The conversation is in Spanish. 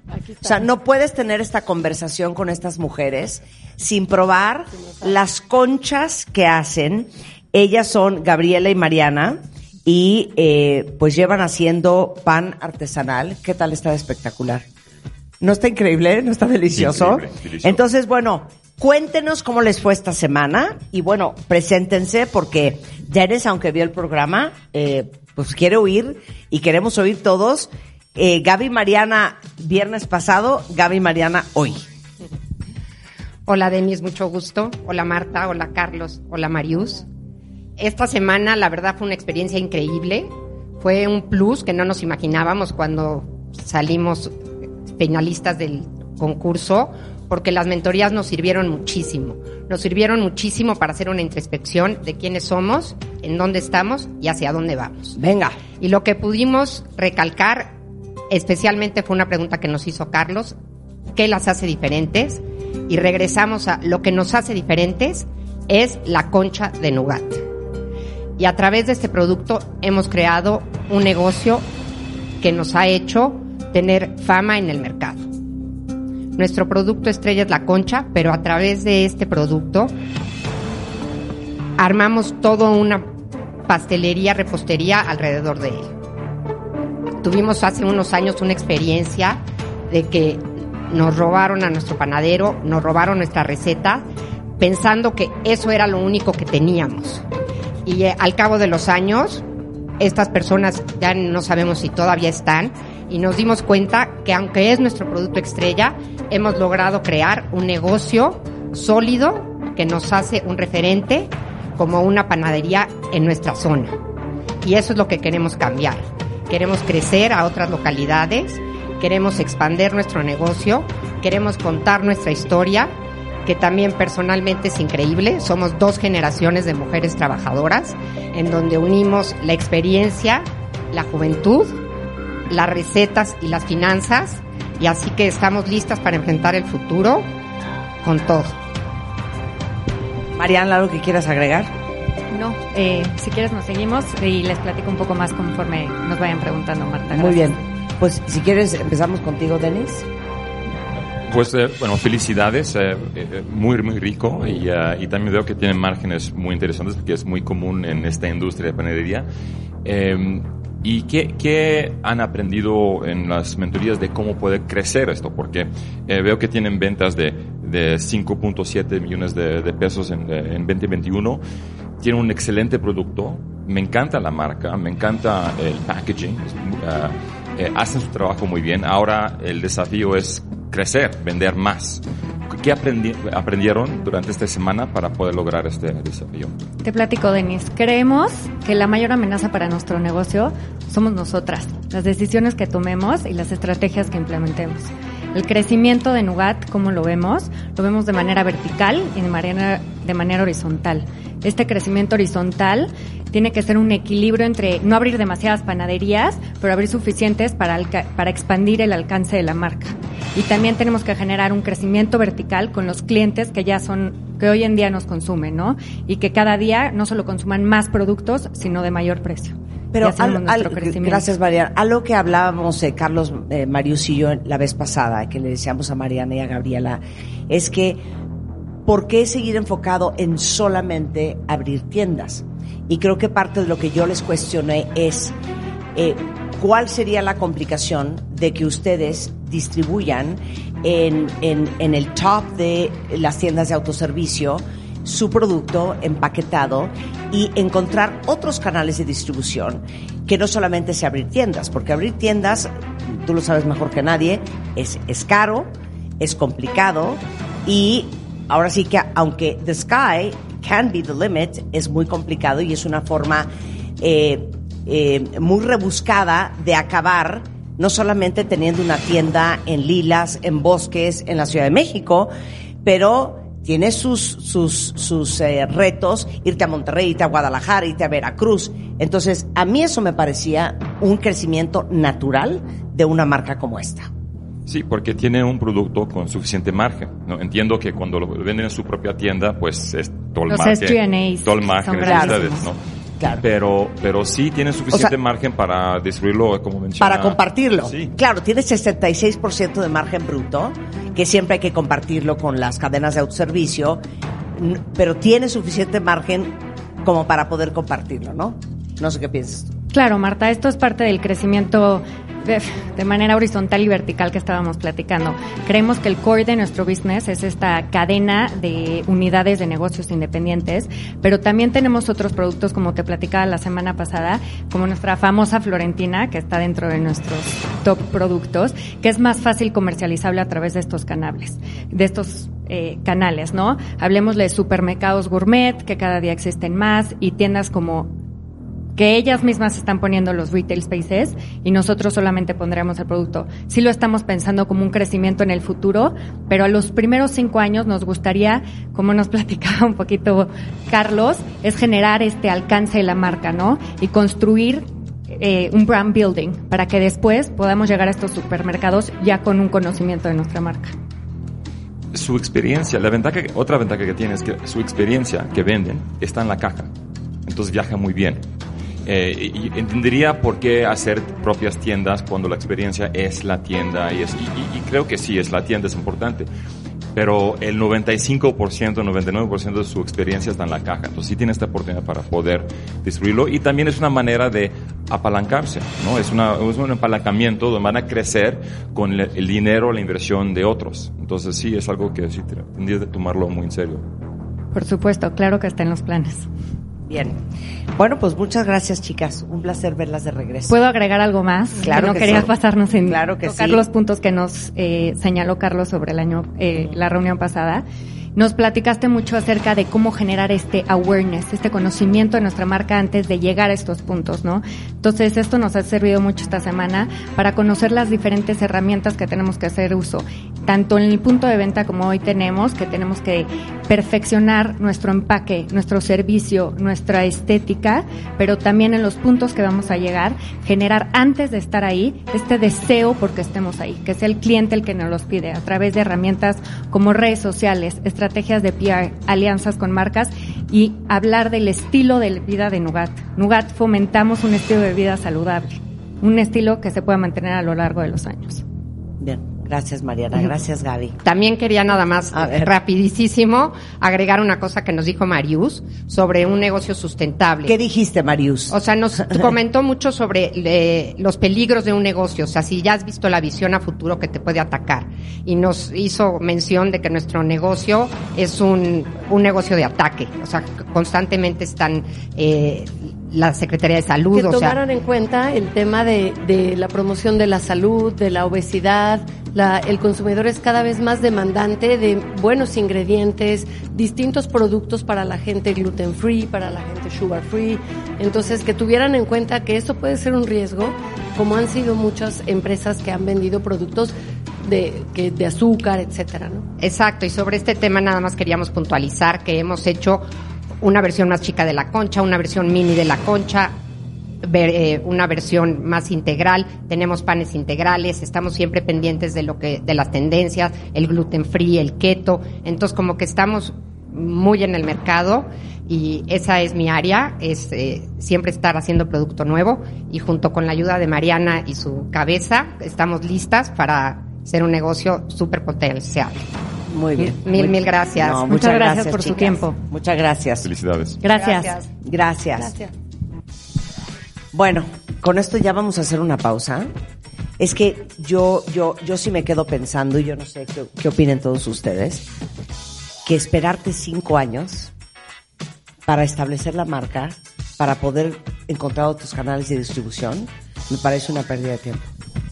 O sea, no puedes tener esta conversación con estas mujeres sin probar las conchas que hacen. Ellas son Gabriela y Mariana y eh, pues llevan haciendo pan artesanal. ¿Qué tal está de espectacular? ¿No está increíble? ¿No está delicioso? Increíble, delicioso. Entonces, bueno, cuéntenos cómo les fue esta semana y bueno, preséntense porque Dennis, aunque vio el programa, eh, pues quiere oír y queremos oír todos. Eh, Gaby Mariana, viernes pasado, Gaby Mariana hoy. Hola, Denis, mucho gusto. Hola, Marta. Hola, Carlos. Hola, Marius. Esta semana, la verdad, fue una experiencia increíble. Fue un plus que no nos imaginábamos cuando salimos finalistas del concurso, porque las mentorías nos sirvieron muchísimo. Nos sirvieron muchísimo para hacer una introspección de quiénes somos, en dónde estamos y hacia dónde vamos. Venga. Y lo que pudimos recalcar, especialmente fue una pregunta que nos hizo Carlos, ¿qué las hace diferentes? Y regresamos a lo que nos hace diferentes es la concha de Nougat. Y a través de este producto hemos creado un negocio que nos ha hecho tener fama en el mercado. Nuestro producto estrella es la concha, pero a través de este producto armamos toda una pastelería, repostería alrededor de él. Tuvimos hace unos años una experiencia de que nos robaron a nuestro panadero, nos robaron nuestra receta, pensando que eso era lo único que teníamos. Y eh, al cabo de los años, estas personas ya no sabemos si todavía están, y nos dimos cuenta que aunque es nuestro producto estrella, hemos logrado crear un negocio sólido que nos hace un referente como una panadería en nuestra zona. Y eso es lo que queremos cambiar. Queremos crecer a otras localidades, queremos expandir nuestro negocio, queremos contar nuestra historia, que también personalmente es increíble. Somos dos generaciones de mujeres trabajadoras en donde unimos la experiencia, la juventud, las recetas y las finanzas. Y así que estamos listas para enfrentar el futuro con todo. Mariana, ¿algo que quieras agregar? No, eh, si quieres nos seguimos y les platico un poco más conforme nos vayan preguntando, Marta. Muy Gracias. bien. Pues si quieres, empezamos contigo, Denis. Pues eh, bueno, felicidades, eh, eh, muy muy rico y, eh, y también veo que tienen márgenes muy interesantes porque es muy común en esta industria de panadería. ¿Y qué, qué han aprendido en las mentorías de cómo puede crecer esto? Porque eh, veo que tienen ventas de, de 5.7 millones de, pesos en, en 2021. Tienen un excelente producto. Me encanta la marca, me encanta el packaging. eh, hacen su trabajo muy bien. Ahora el desafío es crecer, vender más. ¿Qué aprendi- aprendieron durante esta semana para poder lograr este desafío? Te platico, Denis. Creemos que la mayor amenaza para nuestro negocio somos nosotras, las decisiones que tomemos y las estrategias que implementemos. El crecimiento de Nugat, ¿cómo lo vemos? Lo vemos de manera vertical y de manera, de manera horizontal. Este crecimiento horizontal tiene que ser un equilibrio entre no abrir demasiadas panaderías, pero abrir suficientes para, para expandir el alcance de la marca. Y también tenemos que generar un crecimiento vertical con los clientes que ya son, que hoy en día nos consumen, ¿no? Y que cada día no solo consuman más productos, sino de mayor precio. Pero al- nuestro al- crecimiento. gracias, Mariana. Algo que hablábamos eh, Carlos, eh, Marius y yo la vez pasada, que le decíamos a Mariana y a Gabriela, es que ¿por qué seguir enfocado en solamente abrir tiendas? Y creo que parte de lo que yo les cuestioné es eh, cuál sería la complicación de que ustedes distribuyan en, en, el top de las tiendas de autoservicio su producto empaquetado y encontrar otros canales de distribución que no solamente sea abrir tiendas, porque abrir tiendas, tú lo sabes mejor que nadie, es, es caro, es complicado y ahora sí que aunque the sky can be the limit, es muy complicado y es una forma eh, eh, muy rebuscada de acabar no solamente teniendo una tienda en Lilas, en Bosques, en la Ciudad de México, pero tiene sus, sus, sus eh, retos, irte a Monterrey, irte a Guadalajara, irte a Veracruz. Entonces, a mí eso me parecía un crecimiento natural de una marca como esta. Sí, porque tiene un producto con suficiente margen. ¿no? Entiendo que cuando lo venden en su propia tienda, pues es todo el Los margen. Todo el margen son es de ustedes, ¿no? Claro. Pero, pero sí tiene suficiente O sea, margen para distribuirlo, como mencionaba. Para compartirlo. Sí. Claro, tiene 66% de margen bruto, que siempre hay que compartirlo con las cadenas de autoservicio, pero tiene suficiente margen como para poder compartirlo, ¿no? No sé qué piensas tú. Claro, Marta, esto es parte del crecimiento de, manera horizontal y vertical que estábamos platicando. Creemos que el core de nuestro business es esta cadena de unidades de negocios independientes, pero también tenemos otros productos, como te platicaba la semana pasada, como nuestra famosa Florentina, que está dentro de nuestros top productos, que es más fácil comercializable a través de estos canales, de estos eh, canales, ¿no? Hablemos de supermercados gourmet, que cada día existen más, y tiendas como que ellas mismas están poniendo los retail spaces y nosotros solamente pondremos el producto. Sí lo estamos pensando como un crecimiento en el futuro, pero a los primeros cinco años nos gustaría, como nos platicaba un poquito Carlos, es generar este alcance de la marca, ¿no? Y construir eh, un brand building para que después podamos llegar a estos supermercados ya con un conocimiento de nuestra marca. Su experiencia, la ventaja, otra ventaja que tiene es que su experiencia que venden está en la caja. Entonces viaja muy bien. Eh, y entendería por qué hacer propias tiendas cuando la experiencia es la tienda y, es, y, y- creo que sí, es la tienda, es importante. Pero el 95%, 99% de su experiencia está en la caja. Entonces sí tiene esta oportunidad para poder distribuirlo y también es una manera de apalancarse, ¿no? Es, una, es un apalancamiento donde van a crecer con el, el dinero, la inversión de otros. Entonces sí, es algo que sí tendrías de tomarlo muy en serio. Por supuesto, claro que está en los planes. Bien. Bueno, pues muchas gracias, chicas. Un placer verlas de regreso. ¿Puedo agregar algo más? Claro no que quería sí. pasarnos en Claro que tocar sí. los puntos que nos eh, señaló Carlos sobre el año, eh, la reunión pasada. Nos platicaste mucho acerca de cómo generar este awareness, este conocimiento de nuestra marca antes de llegar a estos puntos, ¿no? Entonces, esto nos ha servido mucho esta semana para conocer las diferentes herramientas que tenemos que hacer uso, tanto en el punto de venta como hoy tenemos, que tenemos que perfeccionar nuestro empaque, nuestro servicio, nuestra estética, pero también en los puntos que vamos a llegar, generar antes de estar ahí este deseo porque estemos ahí, que sea el cliente el que nos los pide a través de herramientas como redes sociales, estrategias de PR, alianzas con marcas y hablar del estilo de vida de Nugat. Nugat fomentamos un estilo de vida saludable, un estilo que se pueda mantener a lo largo de los años. Bien. Gracias, Mariana. Gracias, Gaby. También quería nada más, A ver. rapidísimo, agregar una cosa que nos dijo Marius sobre un negocio sustentable. ¿Qué dijiste, Marius? O sea, nos comentó mucho sobre eh, los peligros de un negocio. O sea, si ya has visto la visión a futuro que te puede atacar. Y nos hizo mención de que nuestro negocio es un, un negocio de ataque. O sea, constantemente están eh, la Secretaría de Salud. que o sea, tomaran en cuenta el tema de, de la promoción de la salud, de la obesidad. La, el consumidor es cada vez más demandante de buenos ingredientes, distintos productos para la gente gluten free, para la gente sugar free. Entonces, que tuvieran en cuenta que esto puede ser un riesgo, como han sido muchas empresas que han vendido productos de, que, de azúcar, etcétera, ¿no? Exacto, y sobre este tema nada más queríamos puntualizar que hemos hecho una versión más chica de la concha, una versión mini de la concha, eh, una versión más integral, tenemos panes integrales, estamos siempre pendientes de lo que de las tendencias, el gluten free, el keto, entonces como que estamos muy en el mercado y esa es mi área, es eh, siempre estar haciendo producto nuevo y junto con la ayuda de Mariana y su cabeza estamos listas para ser un negocio súper potencial. Muy bien. Mil, mil gracias. No, Muchas muchas gracias gracias por su tiempo. Muchas gracias. Felicidades. Gracias. Gracias. Bueno, con esto ya vamos a hacer una pausa. Es que yo, yo, yo sí me quedo pensando, y yo no sé qué, qué opinen todos ustedes, que esperarte cinco años para establecer la marca, para poder encontrar otros canales de distribución, me parece una pérdida de tiempo.